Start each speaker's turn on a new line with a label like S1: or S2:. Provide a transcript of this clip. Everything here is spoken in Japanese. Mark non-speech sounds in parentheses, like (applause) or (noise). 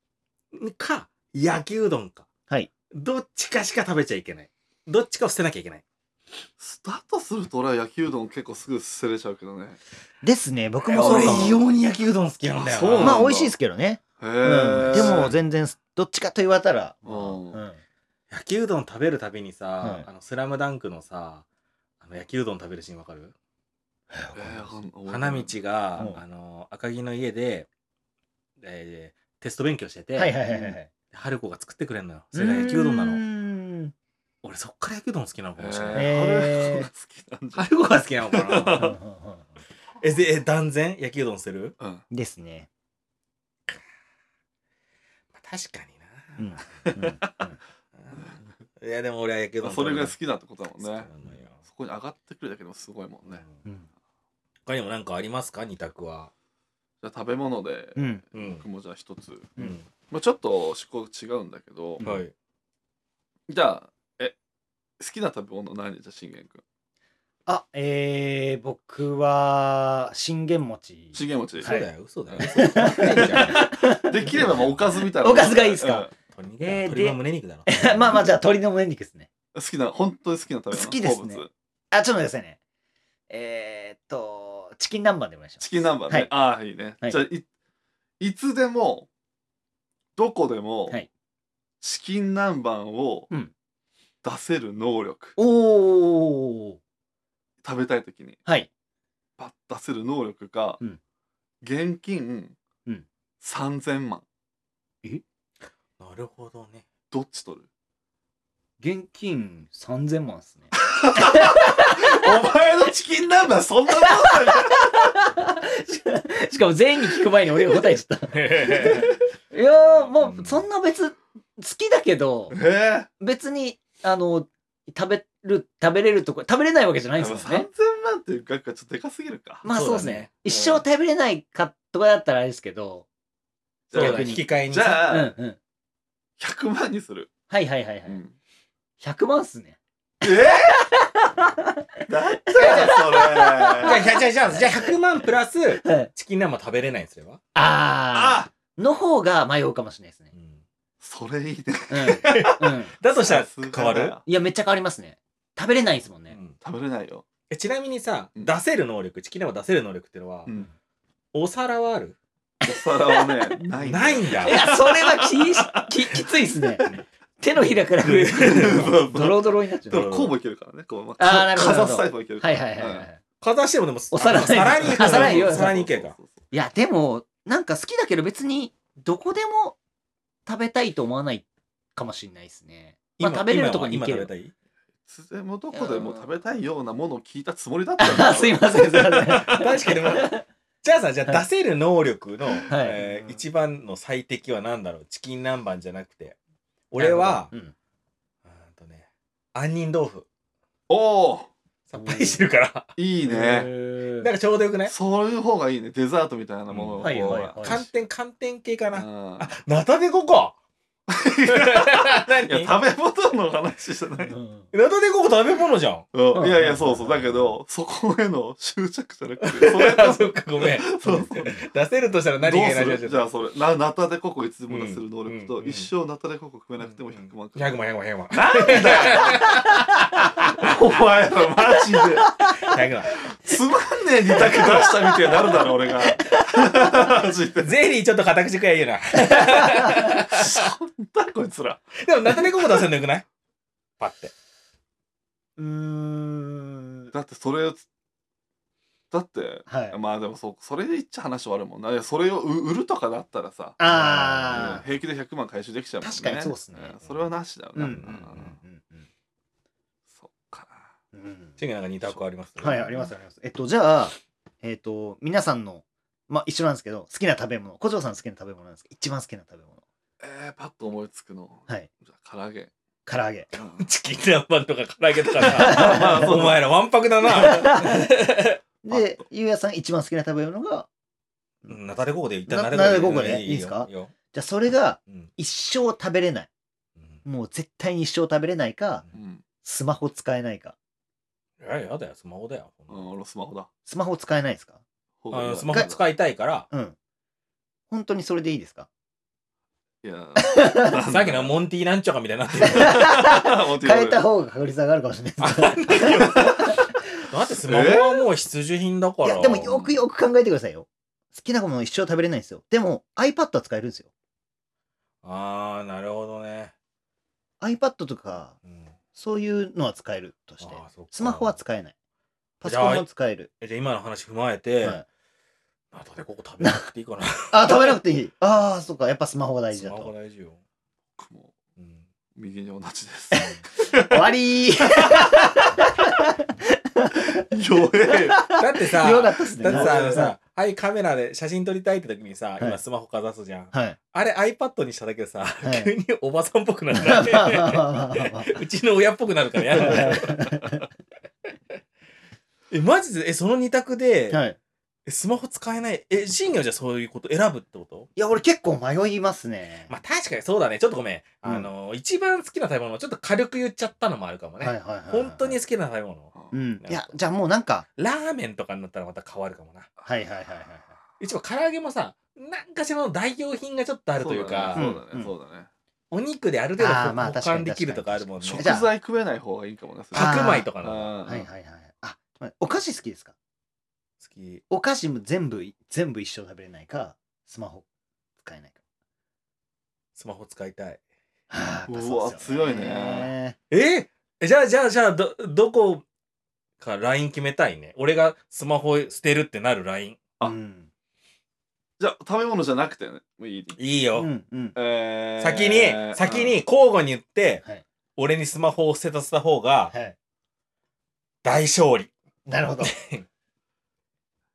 S1: か、焼きうどんか。
S2: はい
S1: どっちかしか食べちゃいけない。どっちかを捨てなきゃいけない。
S3: スタートすると俺は焼きうどん結構すぐ捨てれちゃうけどね
S2: ですね。僕
S1: え
S2: もそうか
S1: 俺、
S2: も
S1: 異。様に焼きうどん好きなんだよな。
S3: そうなんだ
S2: まあ美味しいですけどね。
S3: へ
S2: う
S3: え
S2: ん、でも全然どっちかと言われたら、
S3: うん
S2: うん、
S1: 焼きうどん食べるたびにさ、
S2: はい
S1: あのスラムダンクのさあの焼きうどん食べるシーンわかる
S3: えーはん
S1: 花道が、
S2: うん
S1: あの赤城の家で、えーテスト勉強してて、
S2: はいはいはいはい
S1: 春子が作ってくれるのよそれが焼きうどんなの
S2: の
S1: 俺そっから焼きうどん好きなのかもしれない、
S3: えー
S2: へー
S3: 春子が好きなんじゃ
S1: 春子が好きなのか
S2: うんう (laughs)
S1: なん
S2: うんうん
S1: えでえ断然焼きうどんする、
S3: うん
S2: ですね、
S1: まあ、確か
S2: う
S1: に
S2: ん
S1: な、
S2: うんうん
S1: うんいやでも俺は焼きうど
S3: ま
S1: ん
S3: あそれが好
S1: き
S3: きだってことだもんね
S1: 好きなのよ
S3: そこに上がってくるだけでもすごいもんね
S2: うん
S1: 他にも何かありますか二択は
S3: じゃあ食べ物で
S2: うん
S1: うん
S3: 僕もじゃあ一つ
S1: うん
S3: まあちょっと思考違うんだけど
S2: うん
S1: はい
S3: じゃあえ好きな食べ物何じゃあ信玄君
S2: あえー、僕は信玄餅
S3: 信玄餅でしょ
S1: 嘘だよ嘘だよ
S3: はい
S1: 嘘だよ嘘だよ
S2: (laughs)
S3: できればまあおかずみたいな
S2: おかずがいいですか
S1: 鶏
S2: えーで
S1: 鶏は胸肉だろ
S2: (laughs) まあまあじゃあ鶏の胸肉ですね
S3: うん好きな本当に好きな食べ物
S2: 好きですね
S3: 好物
S2: あちょっと待ってくださいねえー、っとチキン南蛮でお願いします
S3: チキン南蛮ね、
S2: はい
S3: ああいいね、
S2: はい
S3: じゃあいいつでもどこでも、
S2: はい
S3: チキン南蛮を
S2: うん
S3: 出せる能力、
S2: おお
S3: 食べたい時に
S2: はい
S3: パッ出せる能力が、
S2: うん
S3: 現金、
S2: うん
S3: 3000万
S1: なるほど
S2: (laughs)
S1: ね
S3: どっち取る
S2: 現金3000万ですね
S3: お前のチキン南蛮そんなもんだよ
S2: (laughs) しかも全員に聞く前に俺が答えちゃったいやーもうそんな別好きだけど
S3: え
S2: 別にあの食べる食べれるとこ食べれないわけじゃな
S3: え
S2: いん
S3: ー、
S2: で
S3: でも
S2: す
S3: 3000
S2: もんね
S3: 万っていう額がちょっとでかすぎるか、
S2: まあそうです
S1: そう
S2: ね
S1: だね
S2: 一生食べれないかとかだったらあれですけど
S3: じゃあ
S1: そうだね引き換えに
S3: じ
S1: さ
S2: う
S3: ゃ
S2: ん
S3: あ、
S2: うん
S3: 100万にする、
S2: はいはいはいはい、
S3: うん
S2: 100万っすね
S3: えー、 (laughs) だったらそれ
S1: じゃあじゃあじゃあじゃあじゃあ100万プラス
S2: はい
S1: チキン南蛮食べれないんすれば、
S2: あ
S3: あ
S2: あの方が迷うかもしれないですね
S3: それいいね
S2: うん、うん、
S1: だとしたら
S3: さすがだ
S1: 変わる
S3: よ
S2: いやめっちゃ変わりますね食べれないですもんね、
S1: うん
S3: 食べれないよ、
S1: えちなみにさ、
S3: うん
S1: 出せる能力チキン南蛮出せる能力ってのは、
S3: うん、
S1: お皿はある
S3: お皿はねないんだ
S1: ないんだ
S2: いやそれはきききついっす (laughs) ね手のひらから増えてくる
S3: そうそう
S2: ドロドロになっちゃ
S3: で
S2: う
S3: もこうもいけるからねこう、ま
S2: あーなるほど
S3: かざすタイプもいけるか
S2: は
S3: ら
S2: いはいはい、はい
S3: うん
S2: い、
S1: かざしてもでも
S2: お皿
S1: あ皿に行く
S2: あ皿に行く
S1: 皿に行けか
S3: そうそうそう
S2: いやでもなんか好きだけど別にどこでも食べたいと思わないかもしれないですね、まあ、
S1: 今
S2: 食べれるとこに行け
S1: 今
S2: る
S1: 食べたい
S3: いつでもどこでも食べたいようなものを聞いたつもりだったんだ
S2: あすいませんすいません (laughs)
S1: 確かにでもじゃあさじゃあ出せる能力の、えー
S3: うん
S1: 一番の最適は何だろうチキン南蛮じゃなくて俺は
S2: う、ん、
S1: うーんとね杏仁豆腐
S3: おお
S1: さっぱりしてるから
S3: いいね
S1: なんかちょうどよくない
S3: そういう方がいいねデザートみたいなものを、
S1: うん
S2: はいはいはい
S1: 寒天寒天系かな
S3: うん
S1: あナタデココ (laughs) 何
S3: いや食べ物の話じゃない、
S2: うん
S1: ナタデココ食べ物じゃん
S3: うん、いやいやそうそううんだけどそこへの執着じゃなく (laughs) てそれと
S1: そっかごめん
S3: そう
S1: 出せるとしたら (laughs) 何
S3: ど
S1: が
S3: う
S1: いい
S3: す
S1: な
S3: るじゃあそれなナタデココいつでも出せる能力
S1: うん
S3: と、
S1: うんうん
S3: 一生ナタデココ食えなくても100万
S1: 100万100万100万
S3: お前らマジで
S1: 100万
S3: つまんねえ二択出したみたいになるだろ俺が (laughs) マジ
S1: (laughs)
S3: で
S1: ゼリーちょっと固口食え言うな
S3: そんなこいつら
S1: でもナタデココ出せんのよくないパって
S2: うーん
S3: だってそれをだって
S2: はい
S3: まあでもそうそれで言っちゃ話はあるもんないやそれをう売るとかだったらさ、うん
S2: ああ、
S3: 平気で100万回収できちゃうもんね
S2: 確かにそうっすね
S3: んそれはなしだよ
S2: うん
S3: な、
S2: うん
S3: そっか
S2: うんうんうん
S1: チェンがなんか2択あります
S2: はいありますありますえっとじゃあえっと皆さんのまあ一緒なんですけど好きな食べ物小城さん好きな食べ物なんですけど一番好きな食べ物
S3: えー、パッと思いつくの
S2: はい
S3: じゃあ唐揚げ、
S2: 唐揚げ
S3: うん
S1: チキン南蛮とか唐揚げとか (laughs) さお前らわんぱくだな
S2: (laughs) でゆうやさん一番好きな食べ物が
S1: うんナタデココで一旦
S2: な
S1: ナタデココ
S2: ナタデココでいいですか
S1: いいよ
S2: じゃあそれが
S1: うん
S2: 一生食べれないもう絶対に一生食べれないか
S3: うん
S2: スマホ使えないか
S1: いややだよスマホだよ
S3: うん、俺スマホだ
S2: スマホ使えないですか
S3: ほう
S1: あ
S3: がいい
S1: の
S3: な
S1: スマホ使いたいから
S2: うん本当にそれでいいですか
S3: いや
S1: (laughs) さっきのモンティなんちゃかみたいになって
S2: (laughs)
S1: る
S2: 変えた
S3: 方
S2: 方が確率上がるかもしれないですね
S1: だってスマホはもう必需品だか
S2: い
S1: ら
S2: やでもよくよく考えてくださいよきなもの一生食べれないんですよ。でも iPad は使えるんですよ。
S1: ああなるほどね、
S2: iPad とか、
S1: うん、
S2: そういうのは使えるとして。
S1: あーそっか
S2: スマホは使えない。パソコンも使える。
S1: えじゃあ今の話踏まえて、
S2: はい
S1: あとでここ食べなくていいかな
S2: あ、食べなくていい。ああ、そっか。やっぱスマホが (laughs) 大事
S1: ス
S2: だ
S1: マホ
S2: と。
S1: 大事よ、
S3: 僕も
S1: うん、
S3: 右に同じ
S2: (laughs)
S3: です。
S2: 終わりー
S3: 弱え。
S1: だって
S2: (laughs)
S1: さ
S2: よかったっすね。
S1: だってさあの
S2: は
S1: さはいカメラで写真撮りたいって時にさ、
S2: は
S1: 今
S2: い
S1: スマホかざすじゃん (laughs)
S2: い。
S1: あれ iPad にしただけでさ、
S2: はい
S1: 急におばさんっぽくなる
S2: まあまあまあ
S1: ね
S2: まあまあ
S1: (laughs) うちの親っぽくなるからやだねえマジでえその二択で、
S2: はい。
S1: えスマホ使えないえ信玄はじゃあそういうこと選ぶってこと
S2: いや、俺結構迷いますね。
S1: まあ確かにそうだねちょっとごめん、
S2: うん
S1: あの一番好きな食べ物をちょっと軽く言っちゃったのもあるかもね、
S2: はいはいはいはい。
S1: 本当に。好きな食べ物
S2: うん。いや、じゃあもうなんか、
S1: ラーメンとかになったらまた変わるかもな
S2: はいはいはいはいはい。
S1: 一番唐揚げもさなんかしらの代用品がちょっとあるというか
S3: そうだ
S2: う
S3: ね、
S2: ん
S3: そうだね。
S1: お肉である程度
S2: あーまあ
S1: 保
S2: 確かに
S1: 管できるとかあるもんね
S2: 確
S3: 食
S2: かに確かにじゃあ
S3: 材食えない方がいいかもね。それ
S2: あ
S1: 白米とかの
S3: うん
S2: はいはいはい。あ、お菓子好きですか
S1: 好き
S2: お菓子も全部、全部一生食べれないか、スマホ使えないか。
S1: スマホ使いたい
S2: はあやっぱ
S3: うわ
S2: そうっすよ
S3: 強いね。
S1: ええじゃあじゃあじゃあどどこか LINE 決めたいね俺がスマホ捨てるってなる LINE
S3: あ
S2: うん。
S3: じゃあ食べ物じゃなくてね。もういい。
S1: いいよ、
S2: うんうん。
S3: えー
S1: 先に、先に。交互に言って、
S2: はい
S1: 俺にスマホを捨てさせた方が
S2: はい。
S1: 大勝利
S2: なるほど。